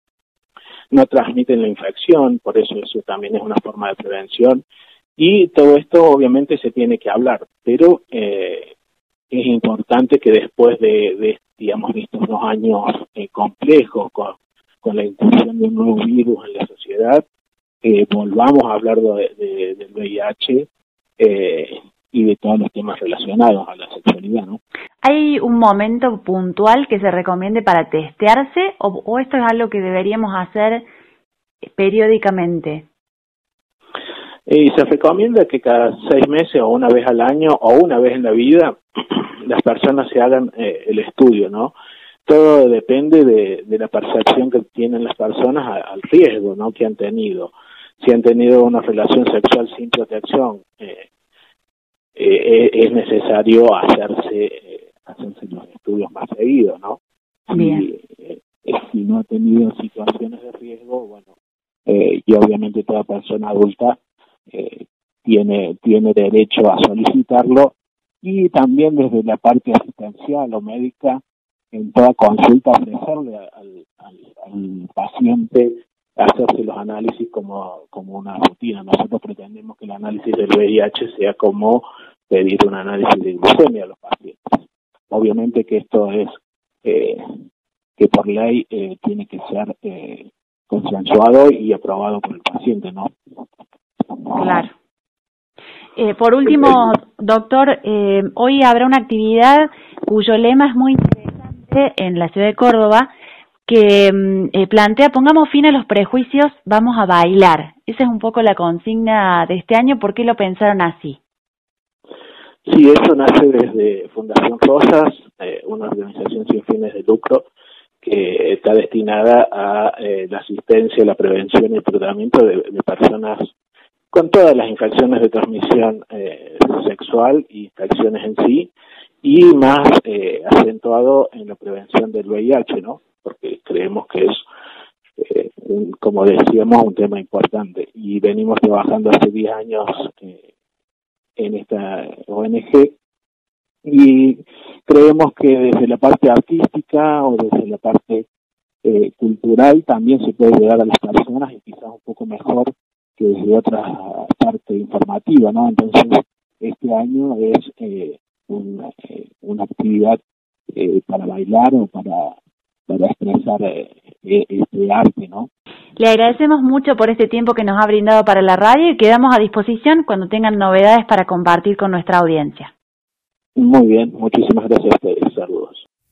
No transmiten la infección, por eso eso también es una forma de prevención. Y todo esto obviamente se tiene que hablar, pero eh, es importante que después de, de digamos, de estos dos años eh, complejos con, con la incursión de un nuevo virus en la sociedad, eh, volvamos a hablar de, de, del VIH eh, y de todos los temas relacionados a la sexualidad, ¿no? ¿Hay un momento puntual que se recomiende para testearse o, esto es algo que deberíamos hacer periódicamente? Y se recomienda que cada seis meses o una vez al año o una vez en la vida las personas se hagan eh, el estudio, ¿no? Todo depende de, la percepción que tienen las personas al riesgo, ¿no? Que han tenido. Si han tenido una relación sexual sin protección, eh, eh, es necesario hacerse hacerse los estudios más seguidos, ¿no? Bien. si no ha tenido situaciones de riesgo, bueno, y obviamente toda persona adulta eh, tiene, tiene derecho a solicitarlo y también desde la parte asistencial o médica, en toda consulta ofrecerle al, al, paciente hacerse los análisis como, como una rutina. Nosotros pretendemos que el análisis del VIH sea como pedir un análisis de glucemia a los pacientes. Obviamente que esto es eh, que por ley eh, tiene que ser eh, consensuado y aprobado por el paciente, ¿no? Claro. Eh, por último, doctor, eh, hoy habrá una actividad cuyo lema es muy interesante en la ciudad de Córdoba, que mm, eh, plantea, pongamos fin a los prejuicios, vamos a bailar. Esa es un poco la consigna de este año, ¿por qué lo pensaron así? Sí, eso nace desde Fundación Rosas, una organización sin fines de lucro que está destinada a la asistencia, la prevención y el tratamiento de personas con todas las infecciones de transmisión eh, sexual y infecciones en sí, y más eh, acentuado en la prevención del VIH, ¿no? Porque creemos que es, eh, como decíamos, un tema importante. Y venimos trabajando hace 10 años en esta ONG y creemos que desde la parte artística o desde la parte cultural también se puede llegar a las personas y quizás un poco mejor que desde otra parte informativa, ¿no? Entonces, este año es eh, una, eh, una, actividad eh, para bailar o para, para expresar este arte, ¿no? Le agradecemos mucho por este tiempo que nos ha brindado para la radio y quedamos a disposición cuando tengan novedades para compartir con nuestra audiencia. Muy bien, muchísimas gracias a ustedes. Saludos.